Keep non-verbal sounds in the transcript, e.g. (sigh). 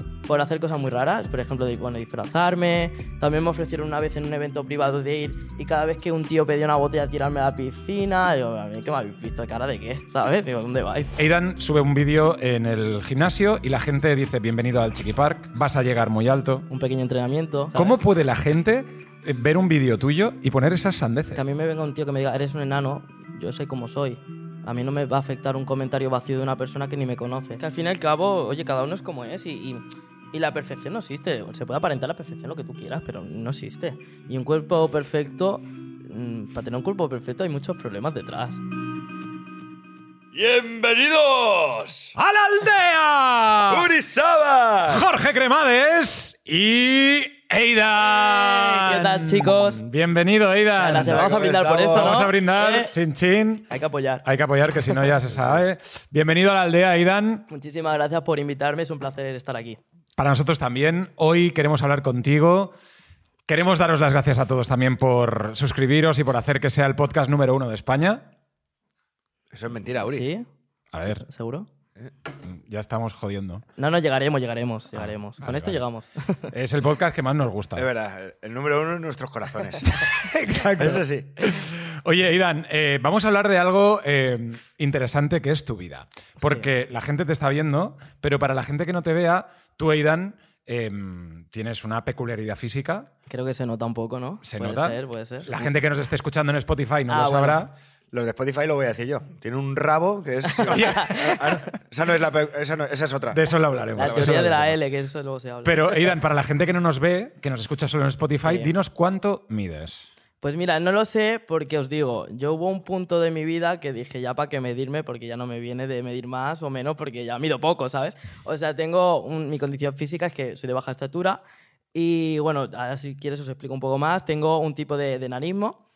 por hacer cosas muy raras, por ejemplo, de bueno, disfrazarme. También me ofrecieron una vez en un evento privado de ir y cada vez que un tío pedía una botella tirarme a la piscina, yo, a mí, ¿qué me habéis visto? ¿Cara de qué? ¿Sabes? Digo, ¿dónde vais? Aidan sube un vídeo en el gimnasio y la gente dice, bienvenido al Chiqui Park, vas a llegar muy alto. Un pequeño entrenamiento. ¿sabes? ¿Cómo puede la gente eh, ver un vídeo tuyo y poner esas sandeces? Que a mí me venga un tío que me diga, eres un enano, yo soy como soy. A mí no me va a afectar un comentario vacío de una persona que ni me conoce. Que al fin y al cabo, oye, cada uno es como es y, y, y la perfección no existe. Se puede aparentar la perfección lo que tú quieras, pero no existe. Y un cuerpo perfecto, mm, para tener un cuerpo perfecto hay muchos problemas detrás. ¡Bienvenidos! ¡A la aldea! ¡Urizaba! Jorge Cremades y Aidan. ¿Qué tal, chicos? Bienvenido, Aidan. Gracias, vamos a ¿cómo brindar por esto, ¿no? Vamos a brindar, Eh, chin chin. hay que apoyar. Hay que apoyar, que si no ya se sabe. Bienvenido a la aldea, Aidan. Muchísimas gracias por invitarme, es un placer estar aquí. Para nosotros también. Hoy queremos hablar contigo. Queremos daros las gracias a todos también por suscribiros y por hacer que sea el podcast número uno de España. Eso es mentira, Uri. ¿Sí? A ver, ¿Seguro? Ya estamos jodiendo. No, no, llegaremos, llegaremos, llegaremos. vale, Con esto vale. llegamos. Es el podcast que más nos gusta. Es verdad, el número uno en nuestros corazones. (laughs) Exacto. Eso sí. Oye, Aidan, eh, vamos a hablar de algo eh, interesante que es tu vida. Porque la gente te está viendo, pero para la gente que no te vea, tú, Aidan, eh, tienes una peculiaridad física. Creo que se nota un poco, ¿no? Se puede nota. ser, puede ser. La gente que nos esté escuchando en Spotify no Ah, lo sabrá. bueno. Los de Spotify lo voy a decir yo. Tiene un rabo que es. (laughs) Ah, esa no es la. Esa, no- esa es otra. De eso lo hablaremos. La teoría de la. L, que eso luego se habla. Pero, Aidan, para la gente que no nos ve, que nos escucha solo en Spotify, Sí. dinos cuánto mides. Pues mira, no lo sé porque os digo, yo hubo un punto de mi vida que dije ya para qué medirme, porque ya no me viene de medir más o menos, porque ya mido poco, ¿sabes? O sea, tengo un- mi condición física es que soy de baja estatura y bueno, ahora si quieres os explico un poco más. Tengo un tipo de, de nanismo,